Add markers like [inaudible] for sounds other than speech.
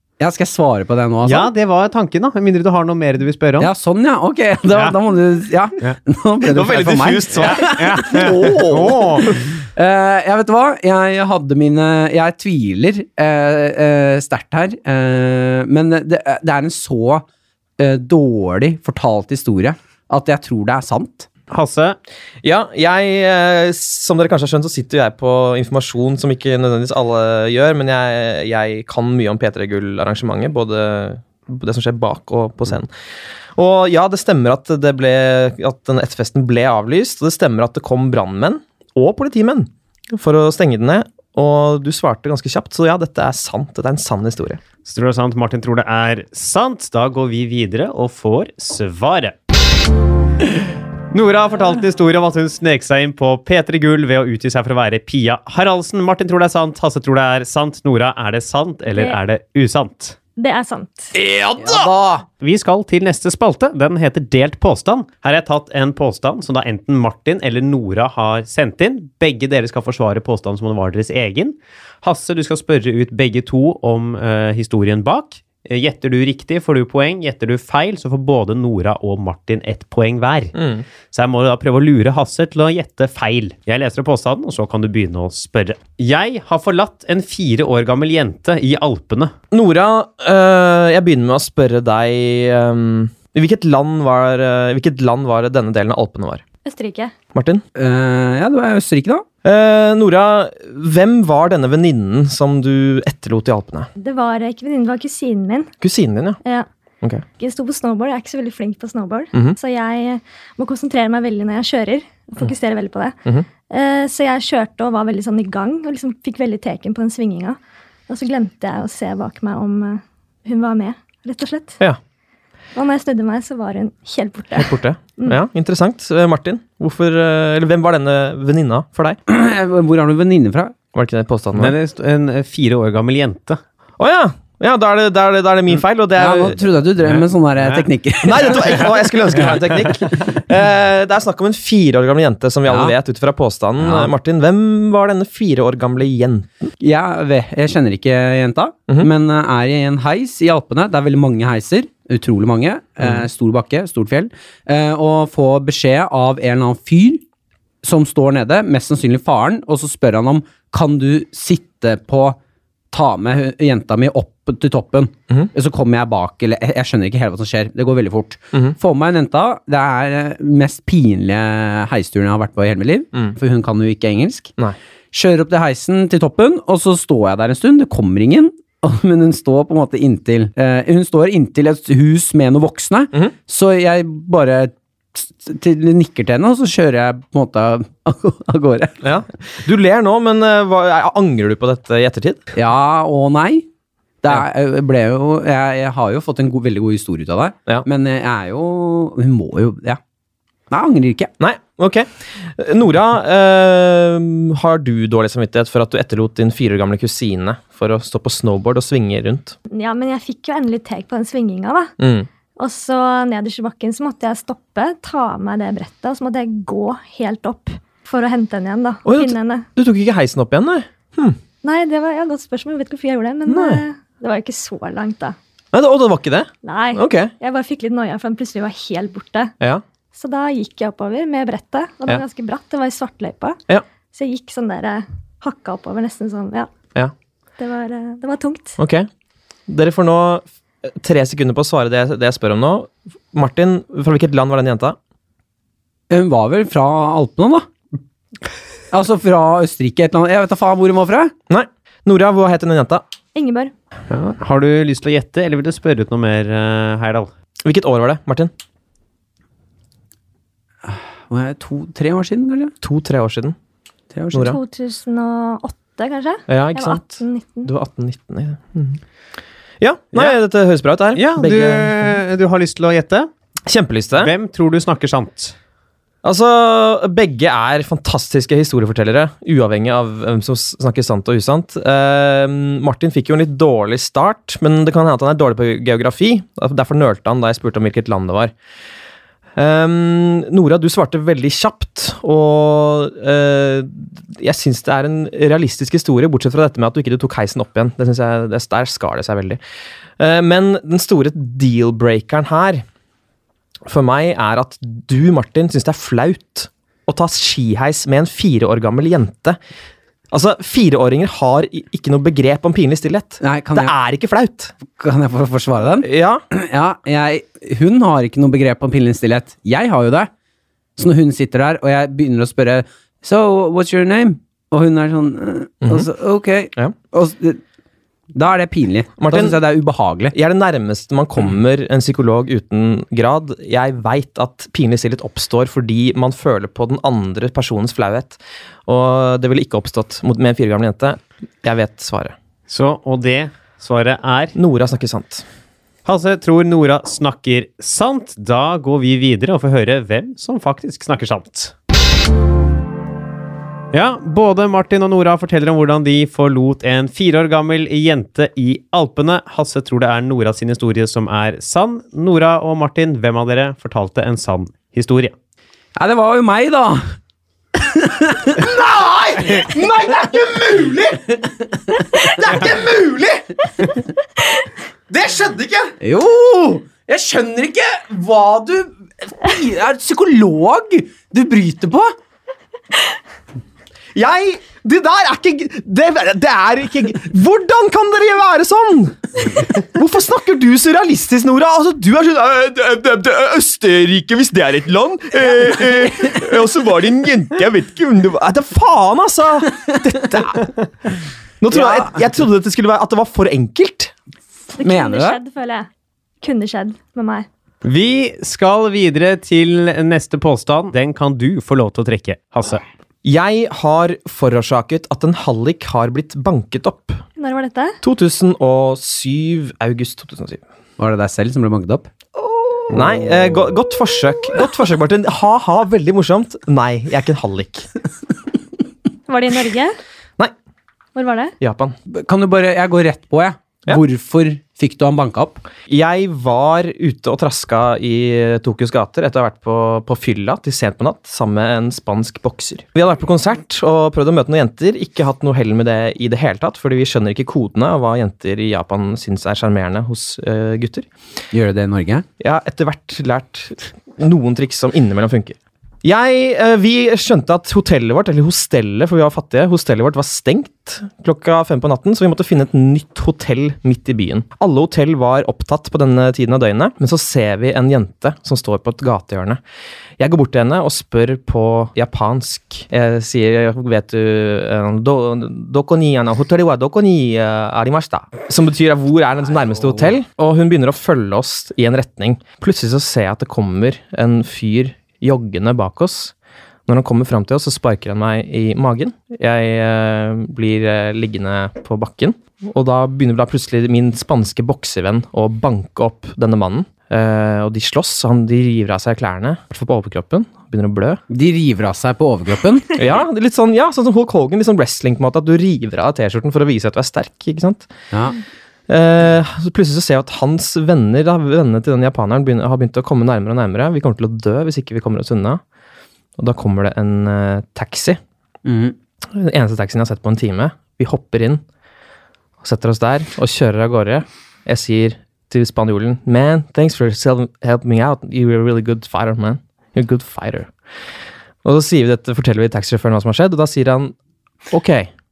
Ja, skal jeg svare på det nå, altså? Ja, det var tanken, da. Med mindre du har noe mer du vil spørre om. Ja, sånn ja. Ok, [laughs] da, Ja. da må du Ja. Ja. [laughs] Nå ble det feil for meg. svar. Ja. Å. [laughs] Eh, jeg vet hva, jeg hadde mine Jeg tviler eh, eh, sterkt her, eh, men det, det er en så eh, dårlig fortalt historie at jeg tror det er sant. Hasse, Ja, jeg, eh, som dere kanskje har skjønt, så sitter jo jeg på informasjon som ikke nødvendigvis alle gjør, men jeg, jeg kan mye om P3 Gull-arrangementet, både det som skjer bak og på scenen. Og ja, det stemmer at, det ble, at den ettfesten ble avlyst, og det stemmer at det kom brannmenn og politimenn for å stenge den ned, og du svarte ganske kjapt, så ja, dette er sant. Dette er en sann historie. så tror det er sant. Martin tror det er sant. Da går vi videre og får svaret. Nora har fortalt en historie om at hun snek seg inn på P3 Gull ved å utgi seg for å være Pia Haraldsen. Martin tror det er sant, Hasse tror det er sant. Nora, er det sant, eller Det- er det usant? Det er sant. Vi skal til neste spalte. Den heter Delt påstand. Her har jeg tatt en påstand som da enten Martin eller Nora har sendt inn. Begge dere skal forsvare påstanden som om den var deres egen. Hasse, du skal spørre ut begge to om eh, historien bak. Eh, Gjetter du riktig, får du poeng. Gjetter du feil, så får både Nora og Martin ett poeng hver. Så jeg må da prøve å lure Hasse til å gjette feil. Jeg leser opp påstanden, og så kan du begynne å spørre. Jeg har forlatt en fire år gammel jente i Alpene. Nora, øh, jeg begynner med å spørre deg øhm, i hvilket land, var, øh, hvilket land var det denne delen av Alpene var? Østerrike. Martin? Eh, ja, du er i Østerrike, da. [clears throat] Eh, Nora, hvem var denne venninnen som du etterlot i Alpene? Det var eh, ikke venninnen, det var kusinen min. Kusinen din, ja. Ja. Ok. Jeg sto på snowboard, jeg er ikke så veldig flink på snowboard. Så jeg må konsentrere meg veldig når jeg kjører. og Fokusere veldig på det. Eh, Så jeg kjørte og var veldig sånn i gang, og liksom fikk veldig teken på den svinginga. Og så glemte jeg å se bak meg om eh, hun var med, rett og slett. Ja, Og når jeg snudde meg, så var hun helt borte. helt borte. Ja, Interessant. Eh, Martin, hvorfor, eh, eller hvem var denne venninna for deg? Hvor har du venninne fra? Var det ikke det påstanden? Men var? det sto en eh, fire år gammel jente. Å ja! ja da, er det, da, er det, da er det min feil, og det Mm. Ja, er nå trodde jeg du drev med sånne der Nei. teknikker. [laughs] Nei, dette var ikke noe jeg skulle ønske meg en teknikk. Eh, det er snakk om en fire år gammel jente, som vi alle Ja. vet ut fra påstanden. Ja. Eh, Martin, hvem var denne fire år gamle jenten? Jeg, vet, jeg kjenner ikke jenta, men eh, er i en heis i Alpene. Det er veldig mange heiser. Utrolig mange. Eh, stor bakke, stort fjell. Eh, og få beskjed av en eller annen fyr som står nede, mest sannsynlig faren, og så spør han om kan du sitte på ta med hu- jenta mi opp til toppen, så kommer jeg bak, eller jeg, jeg skjønner ikke helt hva som skjer, det går veldig fort. Få med meg en jenta, det er eh, mest pinlige heisturen jeg har vært på i hele mitt liv, for hun kan jo ikke engelsk. Nei. Kjører opp til heisen til toppen, og så står jeg der en stund, det kommer ingen, [laughs] men hun står på en måte inntil, eh, hun står inntil et hus med noen voksne, så jeg bare t- t- nikker til henne, og så kjører jeg på en måte av- [laughs] av gårde. Ja. Du ler nå, men eh, hva, angrer du på dette i ettertid? Ja og nei. Det er, jeg ble jo, jeg, jeg har jo fått en god, veldig god historie ut av det, Ja. men jeg er jo Hun må jo Ja. Nei, jeg angrer ikke. Nei, ok. Nora, eh, har du dårlig samvittighet for at du etterlot din fire år gamle kusine for å stå på snowboard og svinge rundt? Ja, men jeg fikk jo endelig tek på den svinginga, da. Mm. Og så nederst i bakken så måtte jeg stoppe, ta av meg det brettet, og så måtte jeg gå helt opp for å hente henne igjen, da. Og Oi, det- finne henne. Du tok ikke heisen opp igjen, nei? Nei, det var ja, godt spørsmål, jeg vet ikke hvorfor jeg gjorde det, men Nei. eh, det var jo ikke så langt, da. nei det, å, det var ikke det? Nei. Ok. Jeg bare fikk litt noia, for den plutselig var helt borte. Ja. Så da gikk jeg oppover med brettet, og det Ja. var ganske bratt, det var i svartløypa. Ja. Så jeg gikk sånn der eh, hakka oppover, nesten sånn, ja. Ja. Det var, eh, det var tungt. Ok. Dere får nå eh, tre sekunder på å svare det, det jeg spør om nå. Martin, fra hvilket land var den jenta? Hun var vel fra Alpene, da? Altså fra Østerrike, et eller annet. Jeg vet da faen hvor hun var fra. Nei. Nora, hva het den jenta? Ingeborg, Ja. Har du lyst til å gjette, eller vil du spørre ut noe mer, eh, Heyerdahl? Hvilket år var det, Martin? Hvor er det, To-tre år siden, kanskje? To-tre år siden. Tre år siden. Nora. 2008, kanskje? Ja, Jeg ikke var sant? 18-19. Du var 18-19. Ja. Mm. ja. Nei, dette høres bra ut, det her. Ja, du, Begge- du har lyst til å gjette? Kjempelyste. Hvem tror du snakker sant? Altså, Begge er fantastiske historiefortellere, uavhengig av hvem som s- snakker sant og usant. Eh, Martin fikk jo en litt dårlig start, men det kan hende at han er dårlig på geografi. Derfor nølte han da jeg spurte om hvilket land det var. Eh, Nora, du svarte veldig kjapt, og eh, jeg syns det er en realistisk historie, bortsett fra dette med at du ikke tok heisen opp igjen. Det synes jeg, det, Der skar det seg veldig. Eh, men den store deal-breakeren her for meg er at du, Martin, syns det er flaut å ta skiheis med en fire år gammel jente. Altså, Fireåringer har i- ikke noe begrep om pinlig stillhet. Nei, kan Det jeg, er ikke flaut. kan jeg få forsvare den? Ja, Ja, jeg, hun har ikke noe begrep om pillens stillhet. Jeg har jo det. Så når hun sitter der, og jeg begynner å spørre So, what's your name? Og hun er sånn «Eh», og så, Ok. Mhm. Ja. Og, s- da er det pinlig. da Martin- syns jeg det er ubehagelig. Jeg er det nærmeste man kommer en psykolog uten grad. Jeg veit at pinlig stillhet oppstår fordi man føler på den andre personens flauhet. Og det ville ikke oppstått mot- med en fire år gammel jente. Jeg vet svaret. Så, og det svaret er Nora snakker sant. Hasse tror Nora snakker sant. Da går vi videre og får høre hvem som faktisk snakker sant. Ja, både Martin og Nora forteller om hvordan de forlot en fire år gammel jente i Alpene. Hasse tror det er Nora sin historie som er sann. Nora og Martin, hvem av dere fortalte en sann historie? Nei, det var jo meg, da. Det skjedde ikke! Jo! Jeg skjønner ikke hva du er psykolog du bryter på. Jeg Det der er ikke det, det er ikke Hvordan kan dere være sånn?! Hvorfor snakker du så realistisk, Nora? Altså, Du er sånn «Eh, det- det- det er Østerrike, hvis det er et land. Eh, eh, og så var det en jente Jeg vet ikke om det var Nei, Det faen, altså! Dette er Nå trodde jeg, jeg trodde dette skulle være at det var for enkelt. Det Mener du kunne det? skjedd, føler jeg. Kunne skjedd med meg. Vi skal videre til neste påstand. Den kan du få lov til å trekke, Hasse. Jeg har forårsaket at en hallik har blitt banket opp. Når var dette? 2007. August 2007. Var det deg selv som ble banket opp? Nei, eh, go godt forsøk. Godt forsøk, Martin. Ha-ha, veldig morsomt. Nei, jeg er ikke en hallik. Var det i Norge? Nei. Hvor var det? Japan. Kan du bare, Jeg går rett på, jeg. Ja. Hvorfor fikk du han banka opp? Jeg var ute og traska i Tokyos gater etter å ha vært på, på fylla til sent på natt sammen med en spansk bokser. Vi hadde vært på konsert og prøvd å møte noen jenter. Ikke hatt noe hell med det i det hele tatt, fordi vi skjønner ikke kodene og hva jenter i Japan syns er sjarmerende hos eh, gutter. Gjør det det i Norge? Jeg har etter hvert lært noen triks som innimellom funker. Jeg, eh, vi skjønte at hotellet vårt, eller hostellet, for vi var fattige, hostellet vårt var stengt klokka fem på natten, så vi måtte finne et nytt hotell midt i byen. Alle hotell var opptatt på denne tiden av døgnet, men så ser vi en jente som står på et gatehjørne. Jeg går bort til henne og spør på japansk. Jeg sier, vet du, eh, do, dokoni, ana, hotellet wa dokoni, eh, arimashita? Som betyr eh, hvor er den som nærmeste hotell? Og hun begynner å følge oss i en retning. Plutselig så ser jeg at det kommer en fyr joggende bak oss. Når han kommer fram til oss, så sparker han meg i magen. Jeg eh, blir eh, liggende på bakken. Og da begynner da plutselig min spanske boksevenn å banke opp denne mannen. Eh, og de slåss, han, de river av seg klærne, i hvert fall på overkroppen. Begynner å blø. De river av seg på overkroppen. Ja, det er litt sånn, ja, sånn som Hulk Hogan, litt sånn wrestling på en måte, at du river av T-skjorten for å vise at du er sterk, ikke sant? Ja. Eh, så plutselig så ser jeg at hans venner da, vennene til den japaneren begynner, har begynt å komme nærmere og nærmere. Vi kommer til å dø hvis ikke vi kommer oss unna. Og da kommer det en eh, taxi. Mhm. Den eneste taxien jeg har sett på en time. Vi hopper inn, og setter oss der og kjører av gårde. Jeg sier til spanjolen Man, thanks for sel- helping me out. You're a really good fighter, man. You're a good fighter. Og så sier vi dette, forteller vi taxisjåføren hva som har skjedd, og da sier han ok,